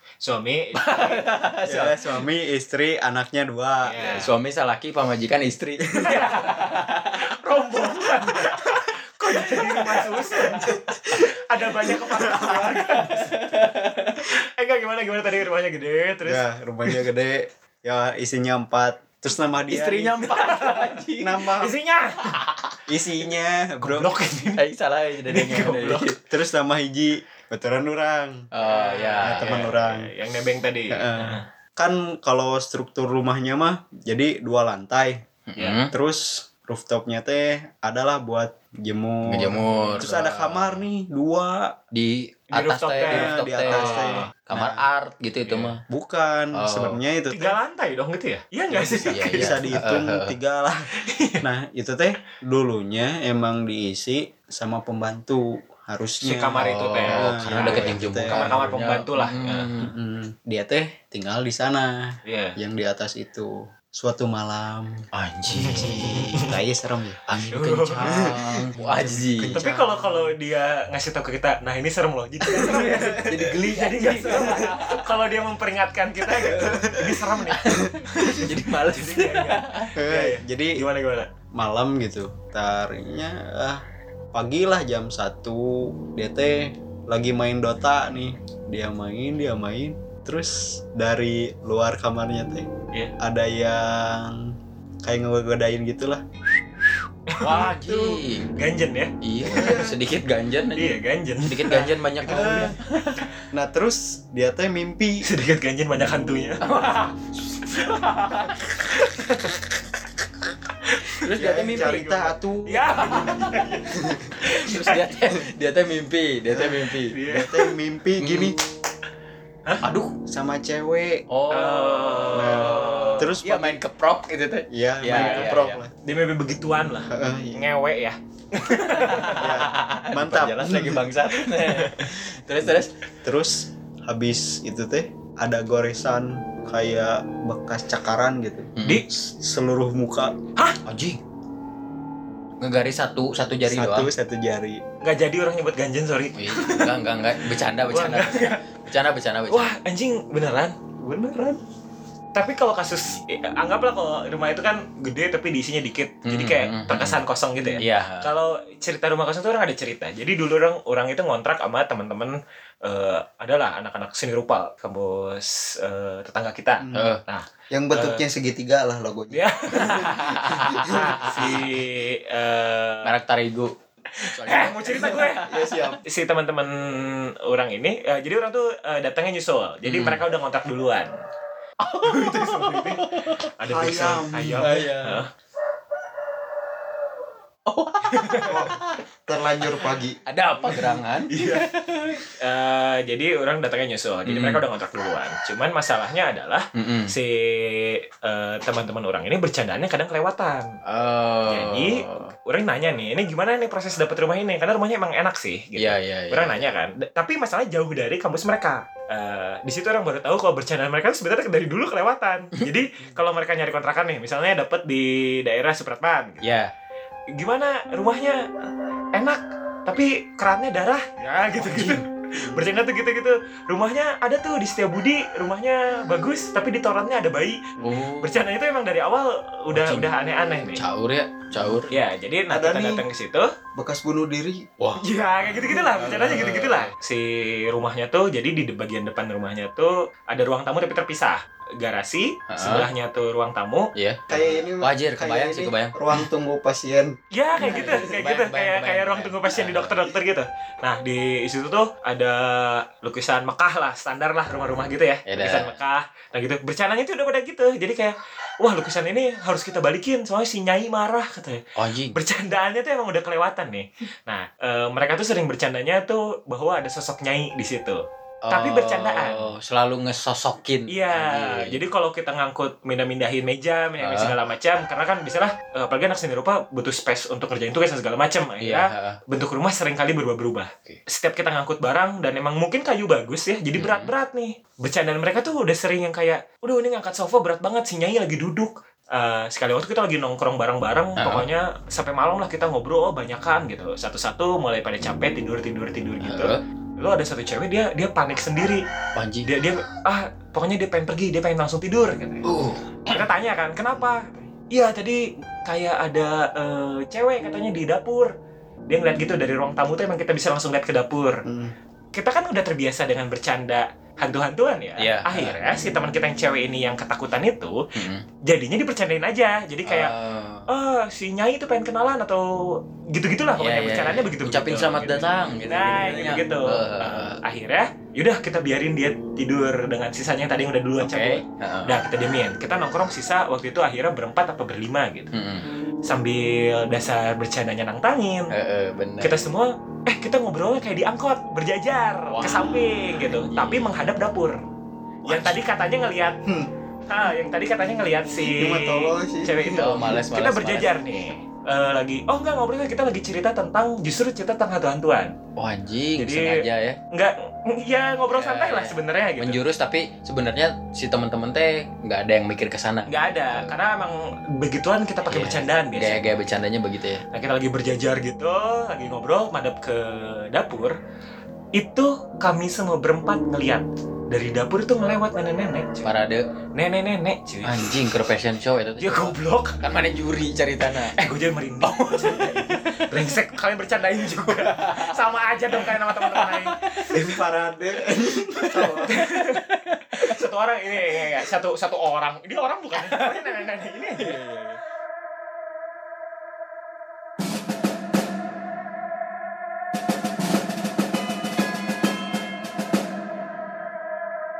Suami ya, suami istri anaknya dua Iya. Suami salaki pamajikan istri. rombongan kok jadi rumah susun ada banyak kepala keluarga. Eh enggak gimana gimana? Tadi rumahnya gede terus? Ya rumahnya gede. Ya isinya empat. Terus nama dia Istrinya nih, empat. Nama isinya? Isinya. Bro goblok. ini. Eh, salah ya terus nama hiji veteran orang. Oh, Ya, ya. teman Ya, orang. ya, yang nebeng tadi. Heeh. kan kalau struktur rumahnya mah jadi dua lantai. Hmm. terus rooftopnya teh adalah buat jemur Ngejemur. terus ada kamar nih dua di atas teh, di rooftop di atas teh. Kamar Nah. art gitu itu Iya. mah. bukan Oh. sebenarnya itu tiga lantai dong gitu ya iya nggak sih Iya, iya. bisa dihitung Heeh. tiga lah nah itu teh dulunya emang diisi sama pembantu harusnya Si kamar itu teh. Oh, karena Iya, deket yang itu jemur. Kamar-kamar pembantu lah. Hmm. Mm-mm. dia teh tinggal di sana iya yang di atas itu suatu malam Anjing. kayak serem ya Angin kencang. Wajib. tapi kalau kalau dia ngasih tahu ke kita nah ini serem loh jadi serem ya. jadi geli jadi nggak serem kalau dia memperingatkan kita gitu ini serem nih jadi males. jadi nggak. Iya, iya. jadi gimana gimana malam gitu tarinya ah, pagi lah jam satu dia teh lagi main Dota nih dia main dia main terus dari luar kamarnya teh Iya. ada yang kayak ngegodain gitulah Wah, anjing. ganjen ya Iya, sedikit ganjan aja. iya ganjen Sedikit ganjan banyak gaulnya. nah terus dia teh mimpi sedikit ganjen banyak hantunya Terus dia teh mimpi. cerita atuh ya Terus dia teh dia teh mimpi, dia teh mimpi. Iya. dia teh mimpi gini Aduh. sama cewek Oh. Nah, terus Iya main keprok gitu teh. Iya, Iya, main iya, keprok iya. lah. dia mimpi begituan lah Heeh, iya. ngewe ya Mantap. Jelas lagi bangsat. terus terus Terus habis itu teh ada goresan kayak bekas cakaran gitu Di? Seluruh muka anjing. Ngegaris satu satu jari satu doang. satu jari. nggak jadi orang nyebut ganjen sorry Wih, enggak enggak enggak bercanda bercanda. Wah, enggak. Bercanda bercanda bercanda. wah anjing beneran Beneran? Tapi kalau kasus eh, anggaplah kalau rumah itu kan gede tapi diisinya dikit jadi Hmm, kayak hmm, hmm, terkesan kosong gitu ya Iya. kalau cerita rumah kosong itu orang ada cerita jadi dulu orang orang itu ngontrak sama teman-teman eh, adalah anak-anak seni rupa kampus eh, tetangga kita Hmm. Heeh. Yang bentuknya segitiga lah logonya. dia si eh Merek Tarigu. eh, Soalnya mau cerita gue Ya siap. si teman-teman orang ini eh, jadi orang tuh eh, datangnya nyusul jadi Hmm. mereka udah ngontrak duluan itu seperti itu. ada Ayam. ayam ayam Oh, terlanjur pagi. ada apa gerangan? Iya. Eh, jadi orang datangnya nyusul. Jadi Hmm. mereka udah ngontrak duluan. Cuman masalahnya adalah Mm-mm. si eh, teman-teman orang ini bercandaannya kadang kelewatan. Oh. Jadi, Orang nanya nih, ini gimana nih proses dapet rumah ini? Karena rumahnya emang enak sih. Gitu. Iya iya iya. Orang nanya kan. D- Tapi masalahnya jauh dari kampus mereka. Eh, di situ orang baru tahu kalau bercandaan mereka sebenarnya dari dulu kelewatan. Jadi kalau mereka nyari kontrakan nih, misalnya dapet di daerah Supratman, Iya. Gimana rumahnya enak tapi kerannya darah ya gitu gitu bercanda tuh gitu gitu rumahnya ada tuh di Setiabudi rumahnya bagus tapi di torrentnya ada bayi Oh. bercanda itu emang dari awal udah Anjing. udah aneh-aneh nih Caur ya, caur. ya jadi nanti Ada kita nih. datang ke situ Bekas bunuh diri. Wah. ya kayak gitu gitulah bercandanya gitu gitulah si rumahnya tuh jadi di bagian depan rumahnya tuh ada ruang tamu tapi terpisah garasi Ha-ha. sebelahnya tuh ruang tamu Iya. Kayak ini Wajar, kebayang sih, kebayang. Ruang tunggu pasien. Ya kayak gitu, kayak Bayang, gitu, bayang, kayak bayang, kayak ruang tunggu pasien di dokter-dokter gitu. Nah di situ tuh ada lukisan Mekah lah, standar lah rumah-rumah gitu ya, Ya dah. lukisan Mekah. Nah gitu, bercananya tuh udah pada gitu. Jadi kayak, wah lukisan ini harus kita balikin, soalnya si Nyai marah katanya. Oh, anjing. Bercandaannya tuh emang udah kelewatan nih. Nah eh, mereka tuh sering bercandanya tuh bahwa ada sosok Nyai di situ. Tapi Oh, bercandaan. Selalu ngesosokin. Iya, jadi kalau kita ngangkut mindah-mindahin meja, mindahin Ah. segala macam, karena kan bisalah eh, apalagi anak seni rupa butuh space untuk kerjain tugas dan segala macam. Iya. Akhirnya bentuk rumah sering kali berubah-berubah. Oke. Setiap kita ngangkut barang dan emang mungkin kayu bagus ya, jadi Hmm. berat-berat nih. Bercandaan mereka tuh udah sering yang kayak, udah ini ngangkat sofa berat banget, si Nyai lagi duduk. Eh, sekali waktu kita lagi nongkrong bareng-bareng, Ah. pokoknya sampai malam lah kita ngobrol, oh banyakan gitu. Satu-satu mulai pada capek tidur tidur tidur gitu. Heeh. Lo ada satu cewek dia dia panik sendiri, Oh, anjing. dia dia ah pokoknya dia pengen pergi, dia pengen langsung tidur gitu. Uh. Kita tanya kan, kenapa? Iya tadi kayak ada eh, cewek katanya di dapur. Dia ngeliat gitu dari ruang tamu tuh emang kita bisa langsung lihat ke dapur. Hmm. Kita kan udah terbiasa dengan bercanda hantu-hantuan ya. Iya. Akhirnya si teman kita yang cewek ini yang ketakutan itu Mm-mm. jadinya dipercandain aja. Jadi kayak Ah. Oh si Nyai itu pengen kenalan atau gitu-gitulah pokoknya Iya, iya, bercandanya iya. begitu Ucapin selamat datang gitu. Nah, gitu. gitu gitu. Eh. akhirnya, yaudah kita biarin dia tidur dengan sisanya yang tadi yang udah duluan Oke. cabut. Heeh. Udah kita diemin. Kita nongkrong sisa waktu itu akhirnya berempat apa berlima gitu. Mm-mm. Sambil dasar bercandanya nantangin. Heeh, bener. Kita semua eh kita ngobrolnya kayak di angkot, berjajar Wah. ke samping gitu, tapi menghadap dapur. Yang tadi katanya ngelihat Hmm. Ah, yang tadi katanya ngelihat si sih. cewek itu. Oh, males, kita males, berjajar nih. Eh, lagi oh enggak ngobrolnya kita lagi cerita tentang justru cerita tentang hantu-hantuan. Oh anjing, Jadi- sengaja ya. Enggak ya ngobrol Ya, santai ya. lah sebenarnya gitu. Menjurus tapi sebenarnya si temen-temen teh nggak ada yang mikir ke sana. Nggak ada, karena emang begituan kita pakai Iya. bercandaan biasanya. Gaya-gaya bercandanya begitu ya. Nah kita lagi berjajar gitu, lagi ngobrol, madep ke dapur. Itu kami semua berempat ngeliat dari dapur itu ngelewat nenek-nenek, cuy. Parade nenek-nenek, cuy. anjing ke fashion show itu. Dia goblok. Kan mana juri cari tanah. Eh, gue jadi merinding. Brengsek, kalian bercandain juga. Sama aja dong kayak nama teman-teman lain. Tim parade. satu orang ini ya, ya, satu satu orang ini orang bukan ini nah, nah, nah, ini